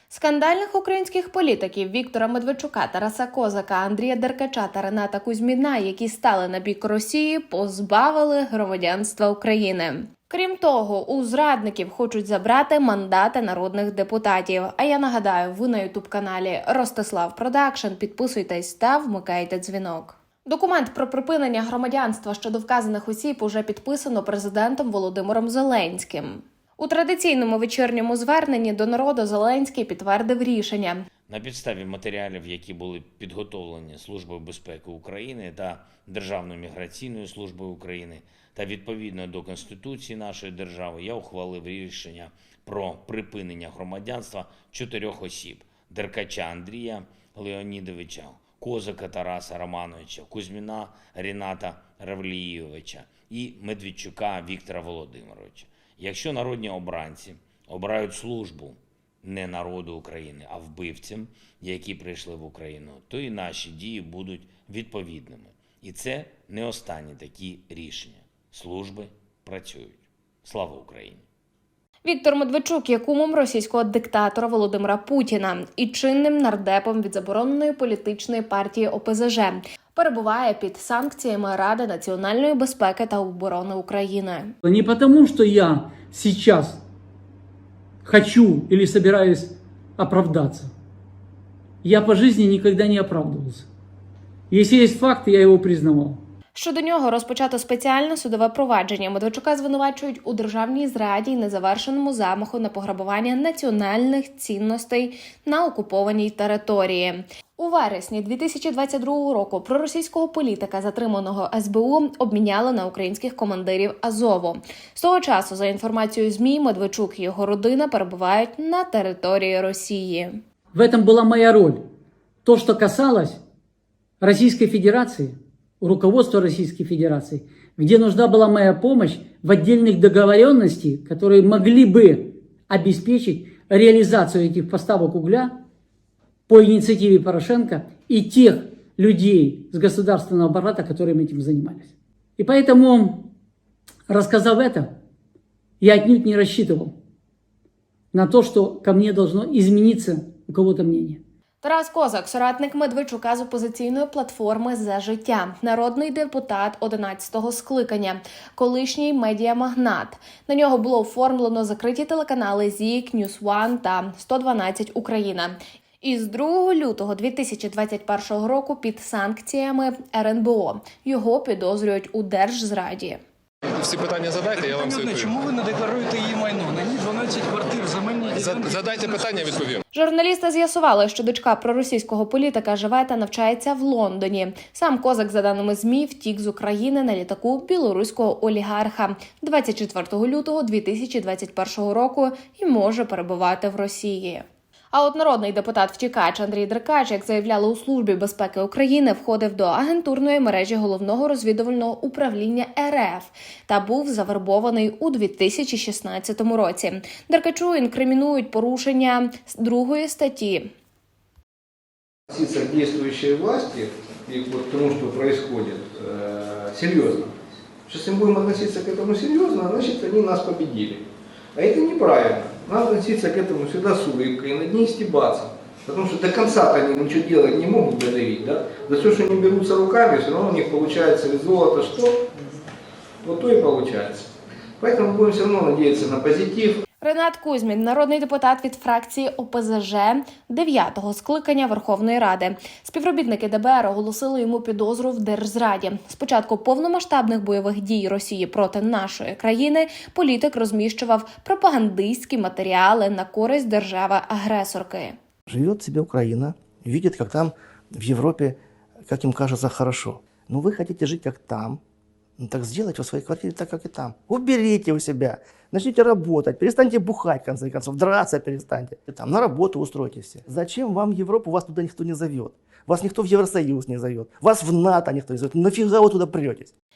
Скандальних українських політиків Віктора Медведчука, Тараса Козака, Андрія Деркача та Рената Кузьміна, які стали на бік Росії, позбавили громадянства України. Крім того, у зрадників хочуть забрати мандати народних депутатів. А я нагадаю, ви на ютуб каналі Ростислав Продакшн. Підписуйтесь та вмикайте дзвінок. Документ про припинення громадянства щодо вказаних осіб уже підписано президентом Володимиром Зеленським. У традиційному вечірньому зверненні до народу Зеленський підтвердив рішення. На підставі матеріалів, які були підготовлені Службою безпеки України та Державною міграційною службою України, та відповідно до Конституції нашої держави, я ухвалив рішення про припинення громадянства чотирьох осіб: Деркача Андрія Леонідовича, Козака Тараса Романовича, Кузьміна Ріната Равлієвича і Медведчука Віктора Володимировича. Якщо народні обранці обирають службу не народу України, а вбивцям, які прийшли в Україну, то і наші дії будуть відповідними. І це не останні такі рішення. Служби працюють. Слава Україні! Віктор Медведчук є кумом російського диктатора Володимира Путіна і чинним нардепом від забороненої політичної партії ОПЗЖ. Перебуває під санкціями Ради національної безпеки та оборони України. Не потому, что я сейчас хочу или собираюсь оправдаться. Я по жизни никогда не оправдывался. Если есть факты, я его признавал. Щодо нього розпочато спеціальне судове провадження. Медведчука звинувачують у державній зраді й незавершеному замаху на пограбування національних цінностей на окупованій території. У вересні 2022 року проросійського політика, затриманого СБУ, обміняли на українських командирів Азову. З того часу, за інформацією ЗМІ, Медведчук і його родина перебувають на території Росії. В этом была моя роль. То, что касалось Российской Федерации, руководства Российской Федерации, где нужна была моя помощь в отдельных договоренностей, которые могли бы обеспечить реализацию этих поставок угля по инициативе Порошенко и тех людей с государственного аппарата, которыми этим занимались. И поэтому, рассказав это, я отнюдь не рассчитывал на то, что ко мне должно измениться у кого-то мнение. Тарас Козак, соратник Медведчука з опозиційної платформи за життя, народний депутат 11-го скликання, колишній медіамагнат. На нього було оформлено закриті телеканали ЗІК, News One та 112 Україна. Із 2 лютого 2021 року під санкціями РНБО його підозрюють у держзраді. Всі питання задайте, я вам відповім. чому ви не декларуєте її майно? На ній 12 квартир, земельні За- ділянки. Задайте питання, відповім. Журналісти з'ясували, що дочка проросійського політика живе та навчається в Лондоні. Сам козак, за даними змі, втік з України на літаку білоруського олігарха 24 лютого 2021 року і може перебувати в Росії. А от народний депутат втікач Андрій Деркач, як заявляли у службі безпеки України, входив до агентурної мережі головного розвідувального управління РФ та був завербований у 2016 році. Деркачу інкримінують порушення другої статті. относиться к действующей власти и вот тому, що происходит, е, серйозно. серьезно. Если мы будем относиться к этому серьезно, значит, они нас победили. А это неправильно. Надо относиться к этому всегда с улыбкой над ней стебаться. Потому что до конца они ничего делать не могут додавить. Да? За все, что они берутся руками, все равно у них получается из золота что? Вот то и получается. Поэтому будем все равно надеяться на позитив. Ренат Кузьмін, народний депутат від фракції ОПЗЖ 9-го скликання Верховної Ради. Співробітники ДБР оголосили йому підозру в держзраді. Спочатку повномасштабних бойових дій Росії проти нашої країни політик розміщував пропагандистські матеріали на користь держави-агресорки. Живет себе Украина, видит, как там в Европе, как им кажется, хорошо. Но вы хотите жить как там, ну так сделайте в своей квартире так, как и там. Уберите у себя, начните работать, перестаньте бухать, в конце концов, драться перестаньте. И Там на работу устройтесь все. Зачем вам Европу, вас туда никто не зовет. Вас никто в Евросоюз не зовет. Вас в НАТО никто не зовет. Нафига вы туда претесь?